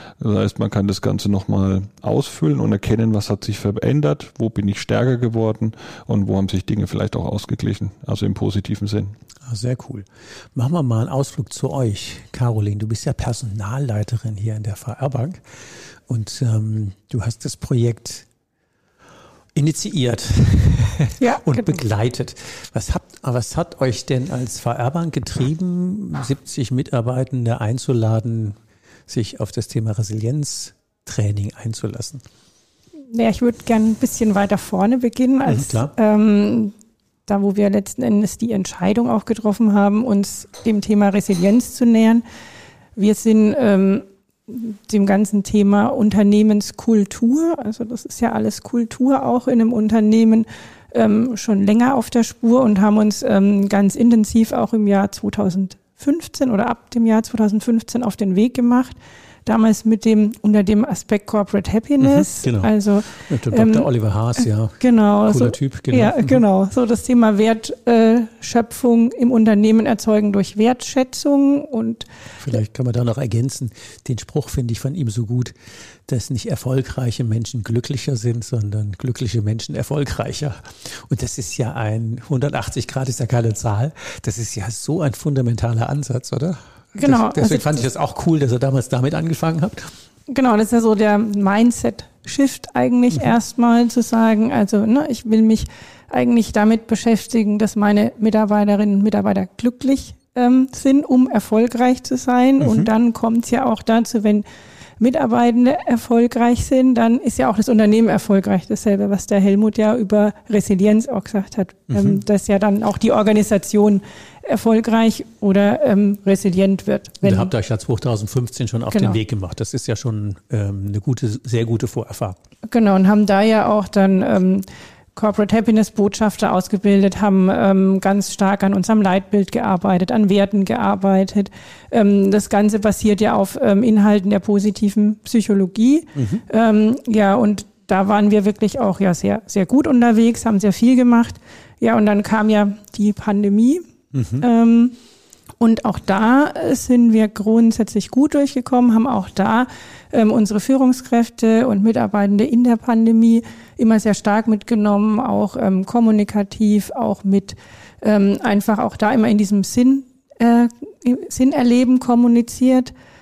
Das heißt, man kann das Ganze nochmal ausfüllen und erkennen, was hat sich verändert, wo bin ich stärker geworden und wo haben sich Dinge vielleicht auch ausgeglichen, also im positiven Sinn. Ah, sehr cool. Machen wir mal einen Ausflug zu euch. Caroline, du bist ja Personalleiterin hier in der VR Bank und ähm, du hast das Projekt initiiert ja, und genau. begleitet. Was, habt, was hat euch denn als VR-Bank getrieben, 70 Mitarbeitende einzuladen, sich auf das Thema Resilienztraining einzulassen? Ja, ich würde gerne ein bisschen weiter vorne beginnen, mhm, als ähm, da, wo wir letzten Endes die Entscheidung auch getroffen haben, uns dem Thema Resilienz zu nähern. Wir sind ähm, dem ganzen Thema Unternehmenskultur, also das ist ja alles Kultur auch in einem Unternehmen, ähm, schon länger auf der Spur und haben uns ähm, ganz intensiv auch im Jahr 2015 oder ab dem Jahr 2015 auf den Weg gemacht, damals mit dem, unter dem Aspekt Corporate Happiness. Mhm, genau. Also, mit dem Dr. Ähm, Oliver Haas, ja. Genau. Cooler so, Typ, genau. Ja, mhm. genau. So das Thema Wertschöpfung im Unternehmen erzeugen durch Wertschätzung und. Vielleicht kann man da noch ergänzen. Den Spruch finde ich von ihm so gut, dass nicht erfolgreiche Menschen glücklicher sind, sondern glückliche Menschen erfolgreicher. Und das ist ja ein 180 Grad ist ja keine Zahl. Das ist ja so ein fundamentaler Ansatz, oder? Genau. Das, deswegen also, fand ich das auch cool, dass ihr damals damit angefangen habt. Genau, das ist ja so der Mindset-Shift eigentlich mhm. erstmal zu sagen, also ne, ich will mich eigentlich damit beschäftigen, dass meine Mitarbeiterinnen und Mitarbeiter glücklich ähm, sind, um erfolgreich zu sein. Mhm. Und dann kommt es ja auch dazu, wenn Mitarbeitende erfolgreich sind, dann ist ja auch das Unternehmen erfolgreich. Dasselbe, was der Helmut ja über Resilienz auch gesagt hat, ähm, mhm. dass ja dann auch die Organisation erfolgreich oder ähm, resilient wird. Wenn, da habt ihr euch ja 2015 schon auf genau. den Weg gemacht. Das ist ja schon ähm, eine gute, sehr gute Vorerfahrung. Genau, und haben da ja auch dann ähm, Corporate Happiness Botschafter ausgebildet, haben ähm, ganz stark an unserem Leitbild gearbeitet, an Werten gearbeitet. Ähm, das Ganze basiert ja auf ähm, Inhalten der positiven Psychologie. Mhm. Ähm, ja, und da waren wir wirklich auch ja sehr, sehr gut unterwegs, haben sehr viel gemacht. Ja, und dann kam ja die Pandemie. Mhm. Und auch da sind wir grundsätzlich gut durchgekommen, haben auch da ähm, unsere Führungskräfte und Mitarbeitende in der Pandemie immer sehr stark mitgenommen, auch ähm, kommunikativ, auch mit ähm, einfach auch da immer in diesem Sinn, äh, Sinn erleben kommuniziert.